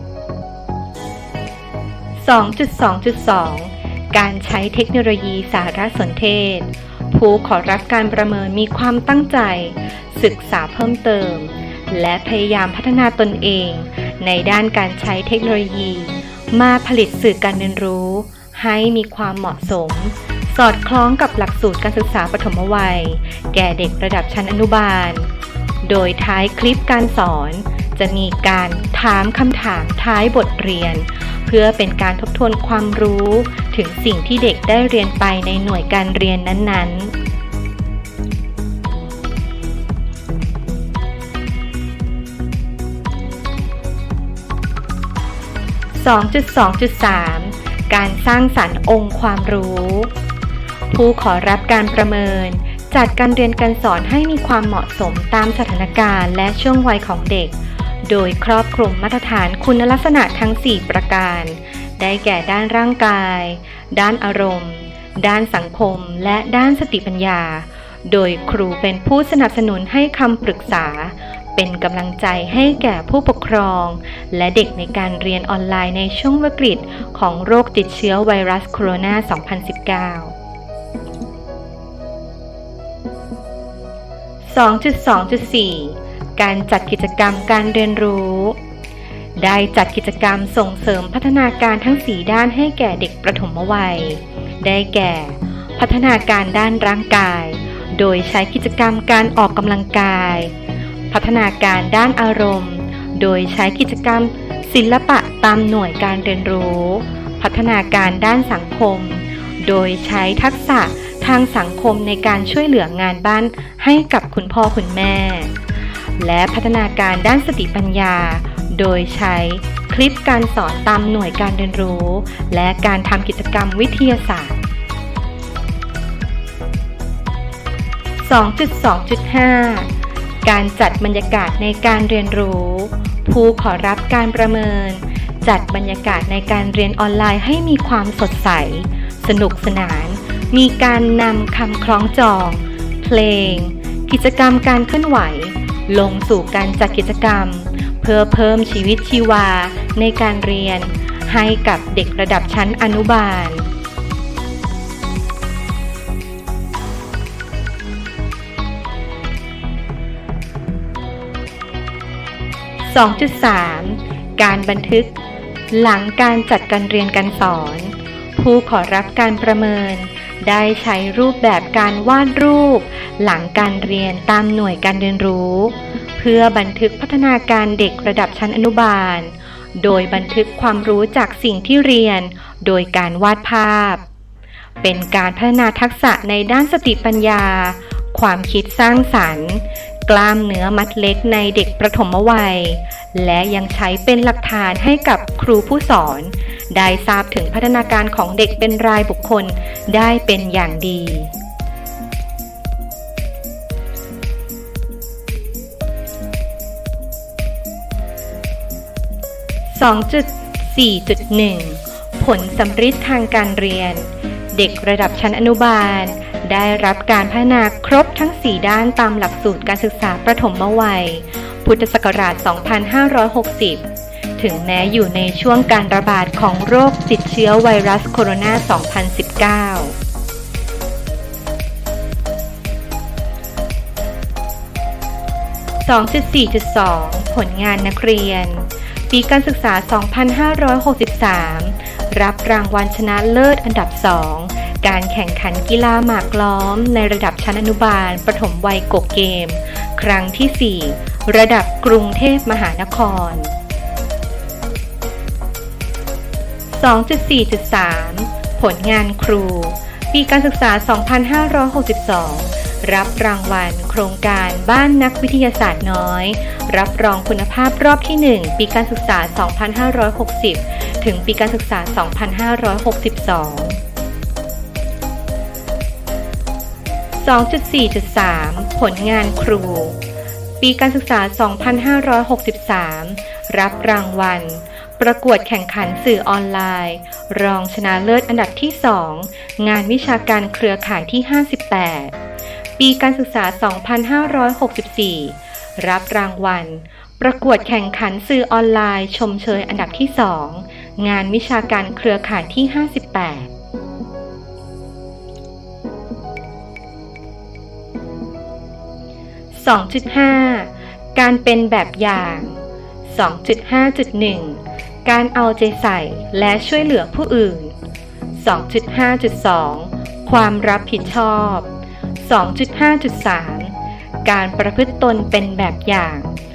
2.2.2 การใช้เทคโนโลยีสารสนเทศ ผู้ขอรับการประเมินมีความตั้งใจ ศึกษาเพิ่มเติม และพยายามพัฒนาตนเอง ในด้านการใช้เทคโนโลยี มาผลิตสื่อการเรียนรู้ ให้มีความเหมาะสม อดคล้องกับหลักสูตรการศึกษาปฐมวัย แก่เด็กระดับชั้นอนุบาล โดยท้ายคลิปการสอน จะมีการถามคำถามท้ายบทเรียน เพื่อเป็นการทบทวนความรู้ถึงสิ่งที่เด็กได้เรียนไปในหน่วยการเรียนนั้นๆ2.2.3 การสร้างสรรค์องค์ความรู้ ผู้ขอรับการประเมิน จัดการเรียนการสอนให้มีความเหมาะสมตามสถานการณ์และช่วงวัยของเด็ก โดยครอบคลุมมาตรฐานคุณลักษณะทั้ง 4 ประการ ได้แก่ด้านร่างกาย ด้านอารมณ์ ด้านสังคม และด้านสติปัญญา โดยครูเป็นผู้สนับสนุนให้คำปรึกษา เป็นกำลังใจให้แก่ผู้ปกครอง และเด็กในการเรียนออนไลน์ในช่วงวิกฤตของโรคติดเชื้อไวรัสโคโรนา 2019 2.2.4 การจัดกิจกรรมการเรียนรู้ ได้จัดกิจกรรมส่งเสริมพัฒนาการทั้ง 4 ด้านให้แก่เด็กประถมวัย ได้แก่ พัฒนาการด้านร่างกาย โดยใช้กิจกรรมการออกกำลังกาย พัฒนาการด้านอารมณ์ โดยใช้กิจกรรม ศิลปะตามหน่วยการเรียนรู้ พัฒนาการด้านสังคม โดยใช้ทักษะ ทางสังคมในการช่วยเหลืองานบ้านให้กับคุณพ่อคุณแม่ และพัฒนาการด้านสติปัญญา โดยใช้คลิปการสอนตามหน่วยการเรียนรู้ และการทำกิจกรรมวิทยาศาสตร์ 2.2.5 การจัดบรรยากาศในการเรียนรู้ ผู้ขอรับการประเมิน จัดบรรยากาศในการเรียนออนไลน์ให้มีความสดใส สนุกสนาน มีการนำคำคล้องจอง เพลง กิจกรรมการเคลื่อนไหว ลงสู่การจัดกิจกรรม เพื่อเพิ่มชีวิตชีวาในการเรียน ให้กับเด็กระดับชั้นอนุบาล2.3 การบันทึก หลังการจัดการเรียนการสอน ผู้ขอรับการประเมิน ได้ใช้รูปแบบการวาดรูป หลังการเรียนตามหน่วยการเรียนรู้ เพื่อบันทึกพัฒนาการเด็กระดับชั้นอนุบาล โดยบันทึกความรู้จากสิ่งที่เรียน โดยการวาดภาพ เป็นการพัฒนาทักษะในด้านสติปัญญา ความคิดสร้างสรรค์ กล้ามเนื้อมัดเล็กในเด็กประถมวัย และยังใช้เป็นหลักฐานให้กับครูผู้สอน ได้ทราบถึงพัฒนาการของเด็กเป็นรายบุคคลได้เป็นอย่างดี2.4.1 ผลสำฤทธิ์ทางการเรียน เด็กระดับชั้นอนุบาล ได้รับการพัฒนาครบทั้ง 4 ด้านตามหลักสูตรการศึกษาประถมวัย พุทธศักราช 2560 ถึงแม้อยู่ในช่วงการระบาดของโรคติดเชื้อไวรัสโคโรนา 2019 2.4.2 ผลงานนักเรียน ปีการศึกษา 2563 รับรางวัลชนะเลิศอันดับ 2 การแข่งขันกีฬาหมากล้อม ในระดับชั้นอนุบาล ประถมวัยกกเกม ครั้งที่ 4 ระดับกรุงเทพมหานคร 2.4.3 ผลงานครู ปีการศึกษา 2562 รับรางวัล โครงการบ้านนักวิทยาศาสตร์น้อย รับรองคุณภาพรอบที่ 1 ปีการศึกษา 2560 ถึงปีการศึกษา 2562 2.4.3 ผลงานครู ปีการศึกษา 2563 รับรางวัล ประกวดแข่งขันสื่อออนไลน์ รองชนะเลิศอันดับที่ 2 งานวิชาการเครือข่ายที่ 58 ปีการศึกษา 2564 รับรางวัล ประกวดแข่งขันสื่อออนไลน์ ชมเชยอันดับที่ 2 งานวิชาการเครือข่ายที่ 58 2.5 การเป็นแบบอย่าง 2.5.1 การเอาใจใส่และช่วยเหลือผู้อื่น 2.5.2 ความรับผิดชอบ 2.5.3 การประพฤติตนเป็นแบบอย่าง